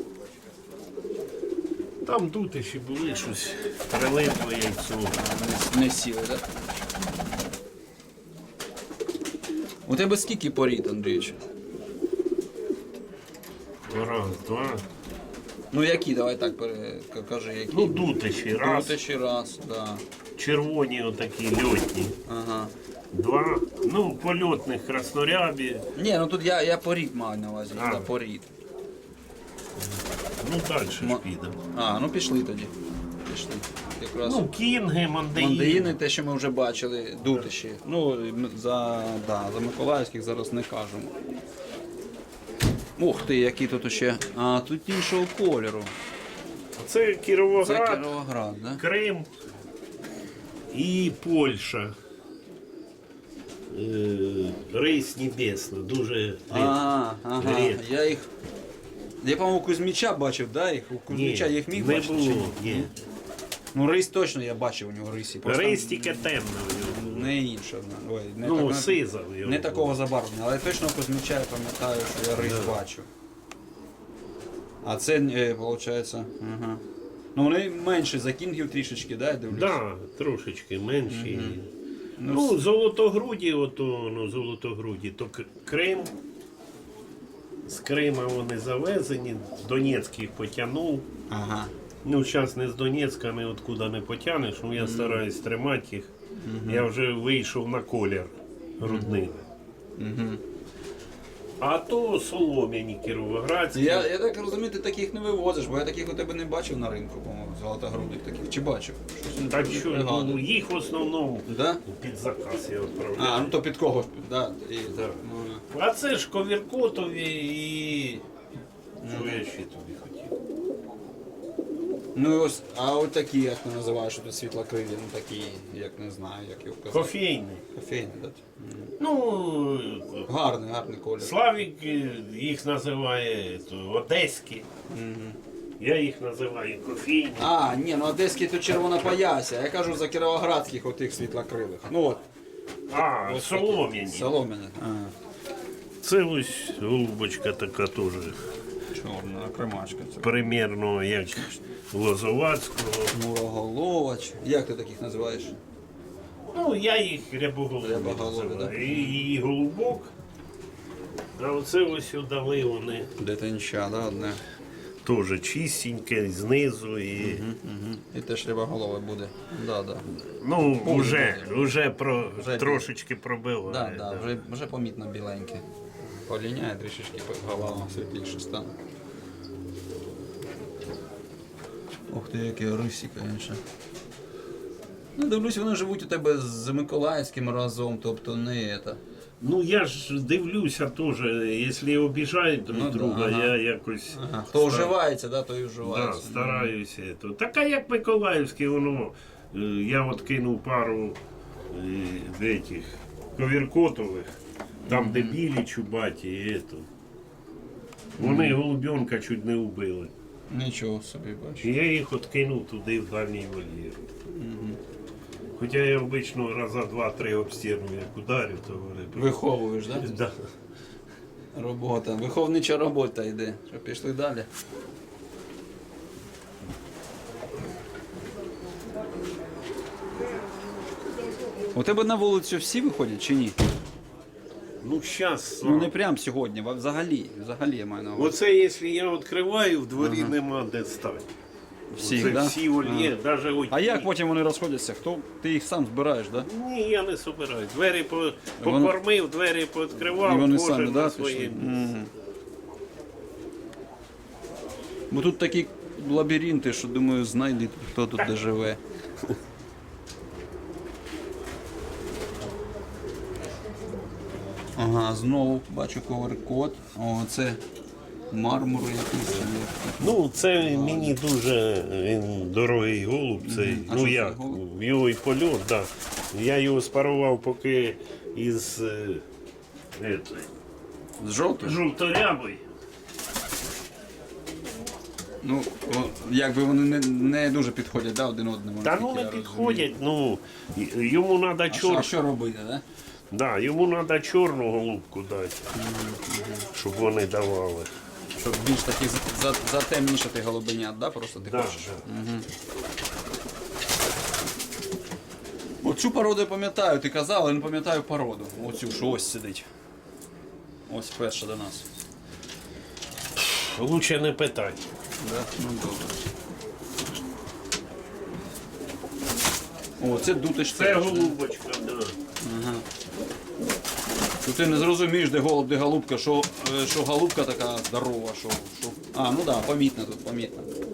Там дутиші були щось. Прилипло яйцо. Не, сіли, так? У тебе скільки порід, Андрійович? Раз, два. Ну які, давай так пере- к- кажи, які. Ну, дутиші. Раз. Ще раз, да. Червоні отакі льотні. Ага. Два. Ну, польотних краснорябі. Ні, ну тут я, я порід маю на увазі, А. да, порід. Ну, далі ж Мо- підемо. А, ну пішли тоді. Пішли. Якраз. Ну, кінги, мандеїни. Мандеїни, те, що ми вже бачили, дутиші. Ну, за, да, за Миколаївських зараз не кажемо. Ух ти, які тут ще. А, тут іншого кольору. Це Це Кіровоград, Кіровоград, да? Крим і Польща. Е, Рейс Небесна. Дуже рідко. А, ага. Рідко. Я їх. Я, по-моєму, у Кузьміча бачив, да? Їх? У Кузьміча їх міг не бачити? чи було. ні? Ні. Ну, рис точно я бачив у нього рисі. Просто Рейс тільки темна в нього. Не інша. Ой, не Ну, так- сиза в його. Не такого забарвлення, але точно Кузьміча я пам'ятаю, що я рис бачив. А це, виходить, ага. Ну вони менші за кінгів трішечки, да, я дивлюсь? Да, трошечки менші. Ну, золотогруді, ото, ну, золотогруді, то К- Крим. З Крима вони завезені, Донецьк їх потягнув. Ага. Ну, зараз не з Донецька, не откуда не потягнеш, ну я стараюсь тримати їх. Я вже вийшов на колір груднини. А то солом'яні кіровоградські. Я, я так розумію, ти таких не вивозиш, бо я таких у тебе не бачив на ринку, по-моєму, золотогрудих таких. Чи бачив? Щось не Так що ну, їх в основному Да? під заказ я відправляю. А, ну то під кого? Да, і, Так. ну, А це ж ковіркотові і. Що я ще тобі? Ну ось, а от такі, як ти називаєш, що тут світлокриві, ну такі, як не знаю, як його казати. Кофейний. Кофейні, да? Ну, Гарний, гарний колір. Славік е, їх називає то, одеські. Я їх називаю кофейні. А, ні, ну одеський тут червона пояся. Я кажу за кіровоградських отих світлокрилих. Ну от, А, солом'яні. солом'яні. Це ось голубочка така теж чорна кремачка. Примірно як Лозовацького. муроголовач. Як ти таких називаєш? Ну, я їх рябоголові Рябоголові, називаю. І, і голубок. А оце ось дали вони Дитинча, да, одне. теж чистеньке знизу і. Угу. І теж рибоголове буде. Да, да. Ну, вже, вже, про, Вже трошечки пробило. Да, да, вже, вже помітно біленьке. Поліняє трішечки голова світліше стане. Ух ти, які рисі, звісно. Ну, дивлюсь, вони живуть у тебе з Миколаївським разом, тобто не это. Ну я ж дивлюся теж, якщо обіжають друг Ну, да, друга, ага. я якось Ага. Хто ста- вживається, да, той і да, вживається. стараюся. То. Так а як Миколаївське, воно, е, я от кинув пару этих ковіркотових, там де білі чубаті і ето. Вони голубенка чуть не вбили. Нічого собі бачу. І я їх от кинув туди в дальній вольєр. Хоча я обично раза два-три обстірну, як ударю, то вони. Виховуєш, да? Да. Робота. Виховнича робота йде. Що пішли далі. У тебе на вулицю всі виходять чи ні? Ну, зараз. Ну не прям сьогодні, а взагалі. Взагалі я маю на увазі. Оце якщо я відкриваю, в дворі нема де стати. Всіх, да? всі вольє, навіть А як потім вони розходяться? Хто? Ти їх сам збираєш, да? Ні, я не собираю. Двері по, Вони- покормив, двері пооткривав, кожен самі, на да, своє пішли? місце. Бо тут такі лабіринти, що думаю, знайди, хто тут де живе. Ага, знову бачу ковер-код. О, це мармур якийсь. Ну, це мені дуже він дорогий голуб. Цей, А ну це як, голуб? його і польот, да. Я його спарував поки із е, етої, З жовтим? жовторябий. Ну, о, якби вони не, не дуже підходять, да, один одному. Та ну наскільки не я розумію. підходять, ну й- йому треба А що, а що робити, да? Да, йому треба чорну голубку дати, щоб вони давали. Щоб більш таки за- за- затемнішати голубенят, да? Просто ти Да, хочеш. да. Оцю породу я пам'ятаю, ти казав, але не пам'ятаю породу. Оцю, що ось сидить. Ось перша до нас. Лучше не питай. Да? Ну добре. О, це дутич Це теж, да? голубочка, да. Ти не зрозумієш, де голуб, де голубка, що, е, що голубка така здорова, що, що. А, ну так, да, помітно тут, помітно.